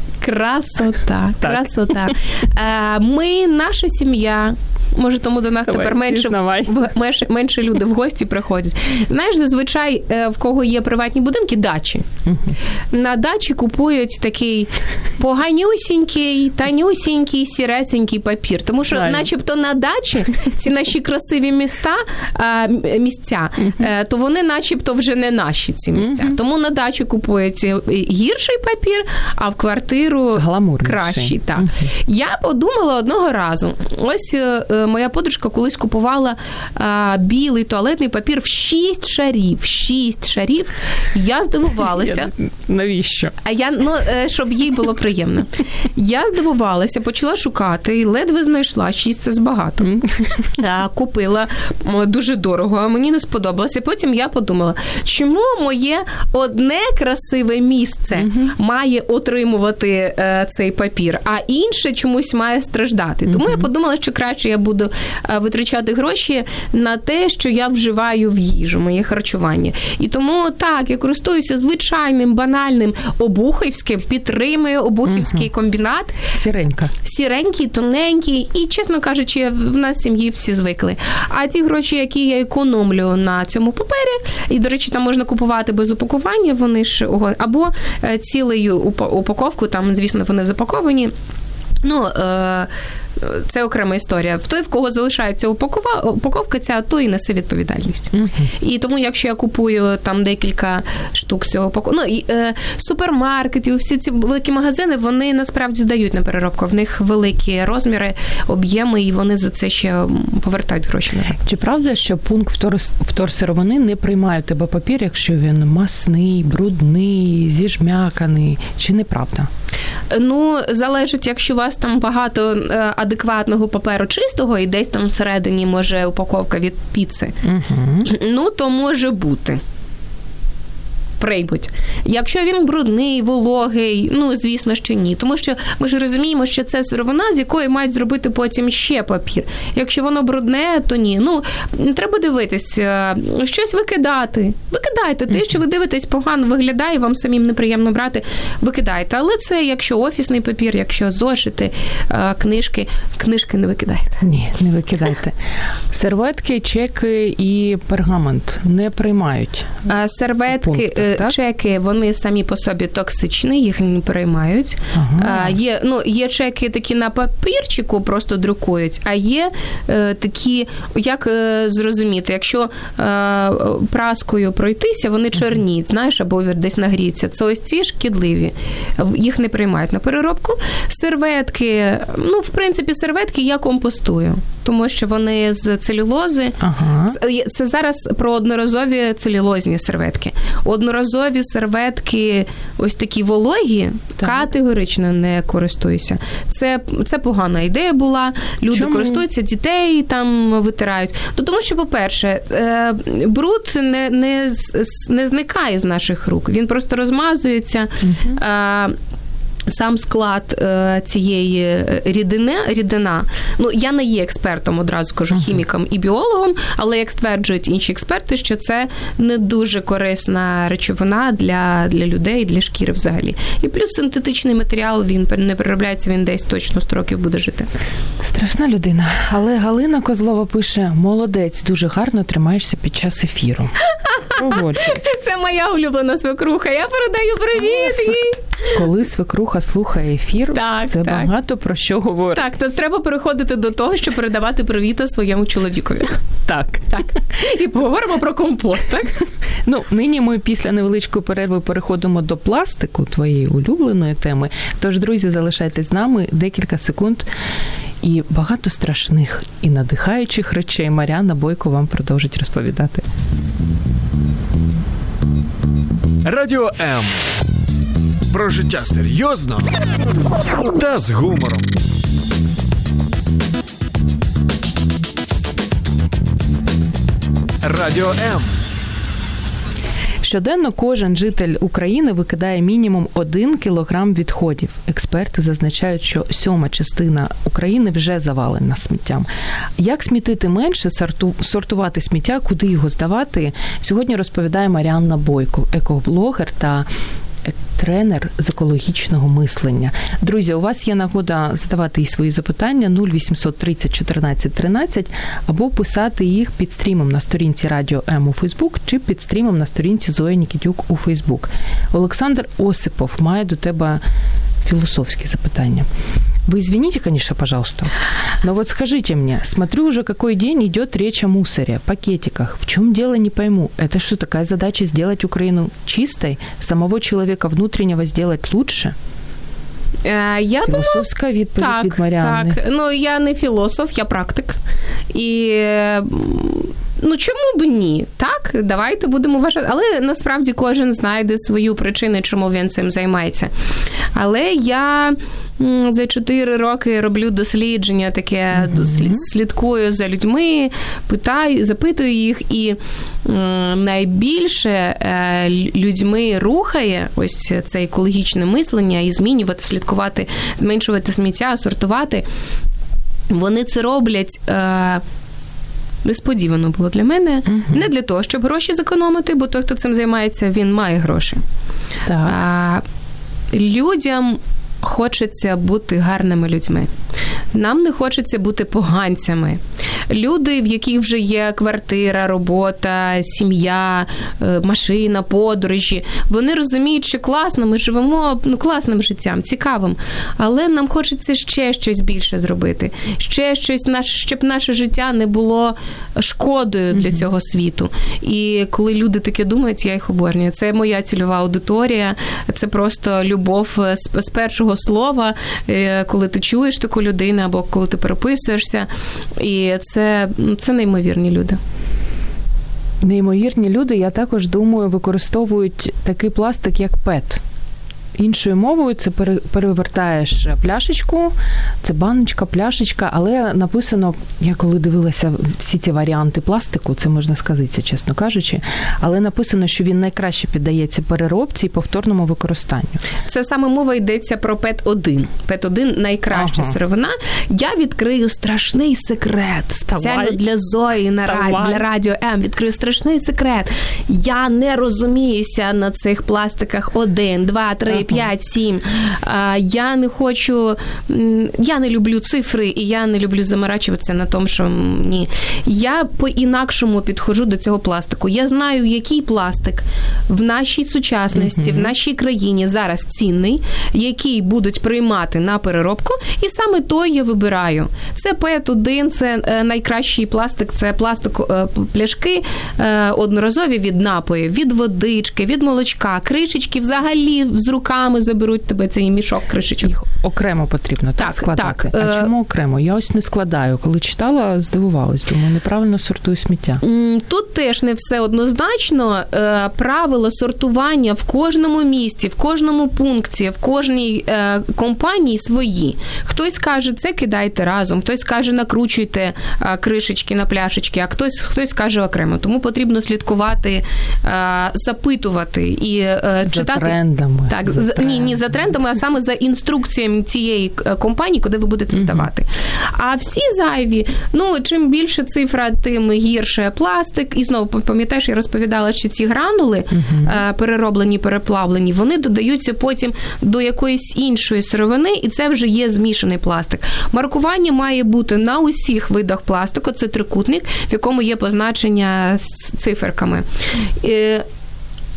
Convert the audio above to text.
Красота, так. красота. Е, ми, наша сім'я, Може, тому до нас Давай, тепер менше менше, менше люди в гості приходять. Знаєш, зазвичай е, в кого є приватні будинки, дачі. На дачі купують такий поганюсінький, танюсінький, сіресенький папір. Тому що, Знаю. начебто, на дачі ці наші красиві міста місця, uh то вони, начебто, вже не наші ці місця. Тому на дачі купують гірший папір, а в квартиру кращий. Так. Я подумала одного разу. Ось е, моя подружка колись купувала а, білий туалетний папір в шість шарів. Шість шарів. Я здивувалася. Навіщо? А я ну е, щоб їй було приємно. Я здивувалася, почала шукати і ледве знайшла шість це збагато. А, Купила дуже дорого, а мені не сподобалося. Потім я подумала, чому моє одне красиве місце має отримувати е, цей папір, а інше чомусь має страждати. Тому я подумала, що краще я буду буду е, витрачати гроші на те, що я вживаю в їжу, моє харчування. І тому так, я користуюся звичайним банальним обухівським, підтримую обухівський угу. комбінат. Сіренька. Сіренький, тоненький, і, чесно кажучи, в нас в сім'ї всі звикли. А ті гроші, які я економлю на цьому папері, і, до речі, там можна купувати без упакування, вони ж або е, цілею упаковку, там, звісно, вони запаковані. Ну, е, це окрема історія. В той, в кого залишається упакова, упаковка, ця то і несе відповідальність. Uh-huh. І тому, якщо я купую там декілька штук цього упаковки, ну, і, е, супермаркетів, всі ці великі магазини, вони насправді здають на переробку. В них великі розміри, об'єми, і вони за це ще повертають гроші. Чи правда, що пункт втор, вторсировини не приймає тебе папір, якщо він масний, брудний, зіжмяканий, чи неправда? Ну, залежить, якщо у вас там багато е, адекватного паперу чистого, і десь там всередині може упаковка від піци, угу. ну то може бути приймуть. Якщо він брудний, вологий, ну звісно, що ні. Тому що ми ж розуміємо, що це сировина, з якої мають зробити потім ще папір. Якщо воно брудне, то ні. Ну треба дивитись, е, щось викидати. Викидайте те, що ви дивитесь, погано виглядає, вам самим неприємно брати. Викидайте. Але це якщо офісний папір, якщо зошити, е, книжки, книжки не викидайте. Ні, не викидайте. Серветки, чеки і пергамент не приймають. Серветки. Так? чеки вони самі по собі токсичні, їх не приймають. Ага. Є ну, є чеки такі на папірчику, просто друкують, а є е, такі, як е, зрозуміти, якщо е, праскою пройтися, вони чорніють, знаєш, або десь нагріються. Це ось ці шкідливі, їх не приймають на переробку. Серветки, ну, в принципі, серветки я компостую, тому що вони з целюлози. Ага. Це, це зараз про одноразові целюлозні серветки. Одноразові серветки, ось такі вологі, так. категорично не користуюся. Це це погана ідея була. Люди Чому? користуються, дітей там витирають. То Тому що, по-перше, е, бруд не не, не зникає з наших рук, він просто розмазується. Угу сам склад е, цієї е, рідини, рідина. Ну я не є експертом, одразу кажу хіміком і біологом, але як стверджують інші експерти, що це не дуже корисна речовина для для людей, для шкіри взагалі. І плюс синтетичний матеріал він не переробляється, він десь точно 100 років буде жити. Страшна людина. Але Галина Козлова пише: молодець, дуже гарно тримаєшся під час ефіру. Це моя улюблена свекруха. Я передаю привіт їй. Коли свекруха слухає ефір, так, це так. багато про що говорить. Так, то треба переходити до того, щоб передавати привіта своєму чоловікові. Так. Так. І поговоримо про компост, так? Ну, нині ми після невеличкої перерви переходимо до пластику, твоєї улюбленої теми. Тож, друзі, залишайтесь з нами декілька секунд. І багато страшних і надихаючих речей Маріана Бойко вам продовжить розповідати. Радіо М. Про життя серйозно та з гумором. Радіо М. Щоденно кожен житель України викидає мінімум один кілограм відходів. Експерти зазначають, що сьома частина України вже завалена сміттям. Як смітити менше, сортувати сміття, куди його здавати? Сьогодні розповідає Маріанна Бойко, екоблогер та тренер з екологічного мислення. Друзі, у вас є нагода задавати свої запитання 0800 30 14 13 або писати їх під стрімом на сторінці Радіо М у Фейсбук чи під стрімом на сторінці Зоя Нікітюк у Фейсбук. Олександр Осипов має до тебе философские запытания. Вы извините, конечно, пожалуйста, но вот скажите мне, смотрю уже какой день идет речь о мусоре, пакетиках. В чем дело, не пойму. Это что, такая задача сделать Украину чистой, самого человека внутреннего сделать лучше? Э, я философская думаю, відповідь так, від Маріани. Так, ну я не філософ, я практик. І ну чому б ні? Так, давайте будемо вважати. Але насправді кожен знайде свою причину, чому він цим займається. Але я за 4 роки роблю дослідження, таке mm-hmm. слідкую за людьми, питаю, запитую їх, і найбільше е, людьми рухає ось це екологічне мислення і змінювати, слідкувати, зменшувати сміття, сортувати. Вони це роблять. Несподівано було для мене. uh Не для того, щоб гроші зекономити, бо той, хто цим займається, він має гроші. Так. А, Людям хочеться бути гарними людьми. Нам не хочеться бути поганцями. Люди, в яких вже є квартира, робота, сім'я, е, машина, подорожі, вони розуміють, що класно, ми живемо ну, класним життям, цікавим. Але нам хочеться ще щось більше зробити, ще щось, щоб наше життя не було шкодою для цього світу. І коли люди таке думають, я їх обожнюю. Це моя цільова аудиторія, це просто любов з першого слова, е, коли ти чуєш таку людину або коли ти переписуєшся. І це, ну, це неймовірні люди. Неймовірні люди, я також думаю, використовують такий пластик, як ПЕТ. Іншою мовою це перевертаєш пляшечку, це баночка, пляшечка, але написано, я коли дивилася всі ці варіанти пластику, це можна сказати, чесно кажучи, але написано, що він найкраще піддається переробці і повторному використанню. Це саме мова йдеться про пет 1 пет 1 найкраща ага. сировина. Я відкрию страшний секрет спеціально для Зої на Давай. для радіо М. Відкрию страшний секрет. Я не розуміюся на цих пластиках 1, 2, 3, 4, 5, 7. Я не хочу, я не люблю цифри, і я не люблю заморачуватися на тому, що ні. Я по-інакшому підходжу до цього пластику. Я знаю, який пластик в нашій сучасності, в нашій країні зараз цінний, який будуть приймати на переробку, і саме той я вибираю. Це ПЕТ-1, це е, найкращий пластик, це пластик е, пляшки е, одноразові від напоїв, від водички, від молочка, кришечки взагалі з руками заберуть тебе цей мішок кришечок. Їх окремо потрібно так, так складати. Так. А чому окремо? Я ось не складаю. Коли читала, здивувалась, думаю, неправильно сортую сміття. Тут теж не все однозначно. Правила сортування в кожному місті, в кожному пункті, в кожній компанії свої. Хтось каже, це кидайте разом, хтось каже, накручуйте кришечки на пляшечки, а хтось хтось каже окремо. Тому потрібно слідкувати, запитувати і е, за читати трендами. Так, за ні, ні за трендами, а саме за інструкціями цієї е, компанії, куди ви будете здавати. А всі зайві, ну чим більше цифра, тим гірше пластик. І знову пам'ятаєш, я розповідала, що ці гранули uh перероблені, переплавлені, вони додаються потім до якоїсь іншої сировини, і це вже є змішаний пластик. Маркування має бути на усіх видах пластику. Це трикутник, в якому є позначення з циферками.